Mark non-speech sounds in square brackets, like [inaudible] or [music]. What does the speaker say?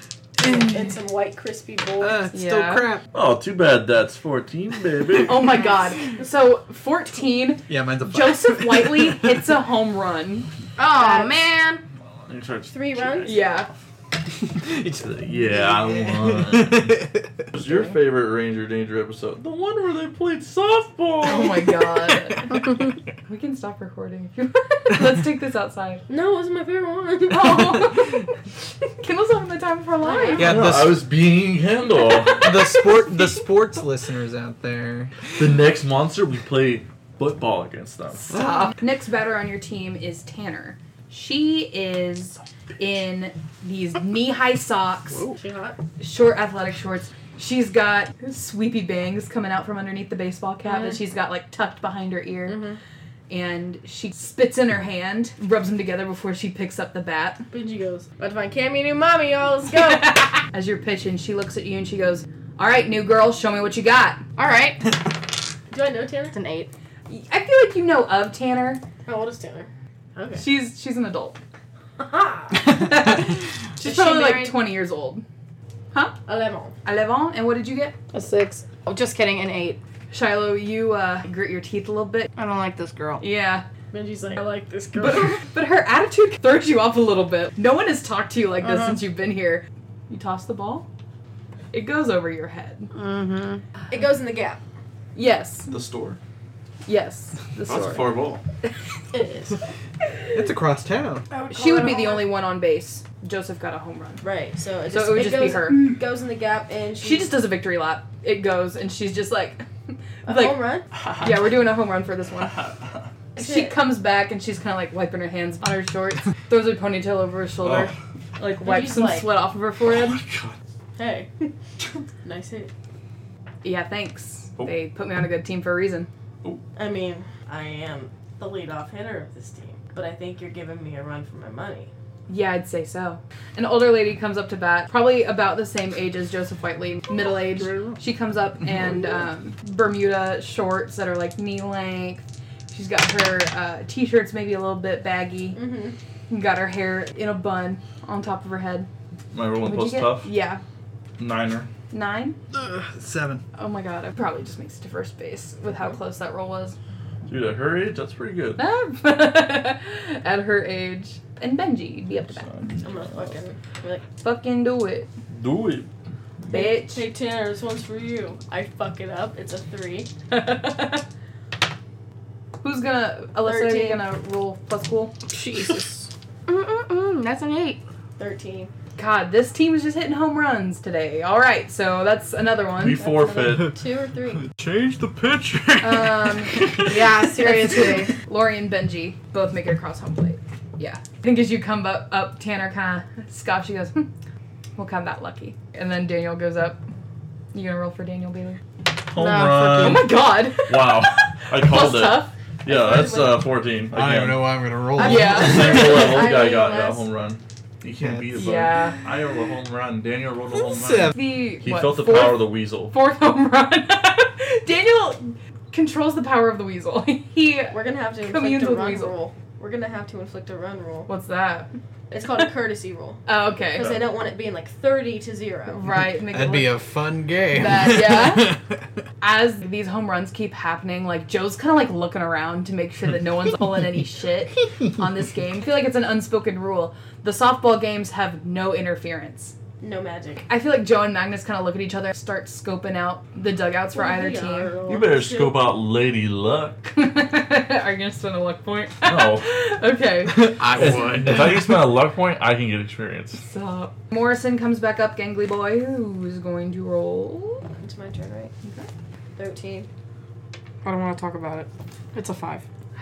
And some white crispy bowl. Uh, it's Yeah. still crap. Oh, too bad that's 14, baby. [laughs] Oh my god! So fourteen, Yeah, mine's a five. Joseph Whiteley hits [laughs] a home run. Oh man. You start- Three runs? Yeah, It's- Yeah, I won. What's your favorite Ranger Danger episode? The one where they played softball. [laughs] Oh [laughs] my [laughs] God. we can stop recording. [laughs] Let's take this outside. No, it was my favorite one. [laughs] Oh, [laughs] Kendall's having the time of her life. Yeah, No, the, I was being [laughs] Handel. [laughs] the sport, the sports listeners out there. the next monster we play football against them. Stop. Next batter on your team is Tanner. She is in these knee-high socks, Whoa. She hot. short athletic shorts. She's got sweepy bangs coming out from underneath the baseball cap that she's got like tucked behind her ear. Mm-hmm. Mhm. And she spits in her hand, rubs them together before she picks up the bat. Benji goes, about to find Cammy, new mommy, y'all. Let's go. [laughs] As you're pitching, she looks at you and she goes, "All right, new girl, show me what you got." All right. [laughs] Do I know Tanner? It's an eight. I feel like you know of Tanner. How old is [laughs] Tanner? Okay. She's she's an adult. Aha! She's Is she probably like married? 20 years old. Alemon. Alevon, and what did you get? A six. Oh, just kidding. An eight. Shiloh, you uh, grit your teeth a little bit. I don't like this girl. Yeah. Benji's like, I like this girl. But, [laughs] but her attitude throws you off a little bit. No one has talked to you like this Uh-huh. since you've been here. You toss the ball, it goes over your head. Mm-hmm. it goes in the gap. Yes, The store. yes. The That's a sword. far ball. It is. It's across town. [laughs] She would be the only one on base. Joseph got a home run. Right, so it, So it would just be goes, mm-hmm. her. Goes in the gap and she, She just does a victory lap. It goes, and she's just like, a like, home run. [laughs] yeah, we're doing a home run for this [laughs] one. She Shit. comes back and she's kind of like wiping her hands on her shorts, [laughs] throws her ponytail over her Oh shoulder, like wipes She's some like- sweat off of her forehead. Hey, [laughs] nice hit. Yeah, thanks. Oh. They put me on a good team for a reason. I mean, I am the leadoff hitter of this team, but I think you're giving me a run for my money. Yeah, I'd say so. An older lady comes up to bat, probably about the same age as Joseph Whiteley, middle age. She comes up and um, Bermuda shorts that are like knee length. She's got her uh, t shirts maybe a little bit baggy. Mm-hmm. Got her hair in a bun on top of her head. My rolling What'd plus you get? tough. Yeah. Niner. Nine? Ugh, Uh, seven. Oh my god, it probably just makes it to first base with how close that roll [laughs] was. [laughs] Dude, at her age, that's pretty good. At her age. And Benji, you'd be up to bat. I'm gonna fucking Fucking do it, Do it. bitch. take Tanner. This one's for you. I fuck it up. It's a three. [laughs] Who's gonna Alyssa? Are you Thirteen. gonna roll plus cool? Jesus. Mm-mm-mm. That's an [laughs] eight. Thirteen. [laughs] God, this team is just hitting home runs today. All right, so that's another We one. [laughs] forfeit. Two or three. Change the pitcher. Um, Yeah, seriously. Lori and Benji both make it across home plate. Yeah, I think as you come up, up Tanner kind of scoffs. She goes, hmm, "We'll come that lucky." And then Daniel goes up. You gonna roll for Daniel Baylor? Home Nah, Oh run. my God! Um, Wow. [laughs] I Plus called it. tough. Yeah, that's uh, 14. I don't even Again. know why I'm gonna [laughs] roll. Yeah. Same level. [laughs] I guy mean, got a that's- home run. You can't beat it, bud. Yeah. I rolled a home run. Daniel rolled a home run. Seven. The He what, felt the fourth- power of the weasel. fourth home run. [laughs] Daniel controls the power of the weasel. [laughs] he We're gonna have to Communes inflict a with run weasel. rule. We're gonna have to inflict a run rule. what's that? [laughs] It's called a courtesy rule Oh, okay. because they don't want it being like thirty to zero. Right. Make it That'd look- be a fun game. [laughs] That- yeah. As these home runs keep happening, like Joe's kind of like looking around to make sure that no one's pulling [laughs] any shit on this game. I feel like it's an unspoken rule. The softball games have no interference. No magic. I feel like Joe and Magnus kind of look at each other, start scoping out the dugouts for either [laughs] We team. are You better shit. scope out Lady Luck. Are you gonna spend a luck point? No. [laughs] okay. I would. If [laughs] I can spend a luck point, I can get experience. So Morrison comes back up, Gangly Boy, who's going to roll. It's my turn, right? Okay. Thirteen. I don't want to talk about it. It's a five.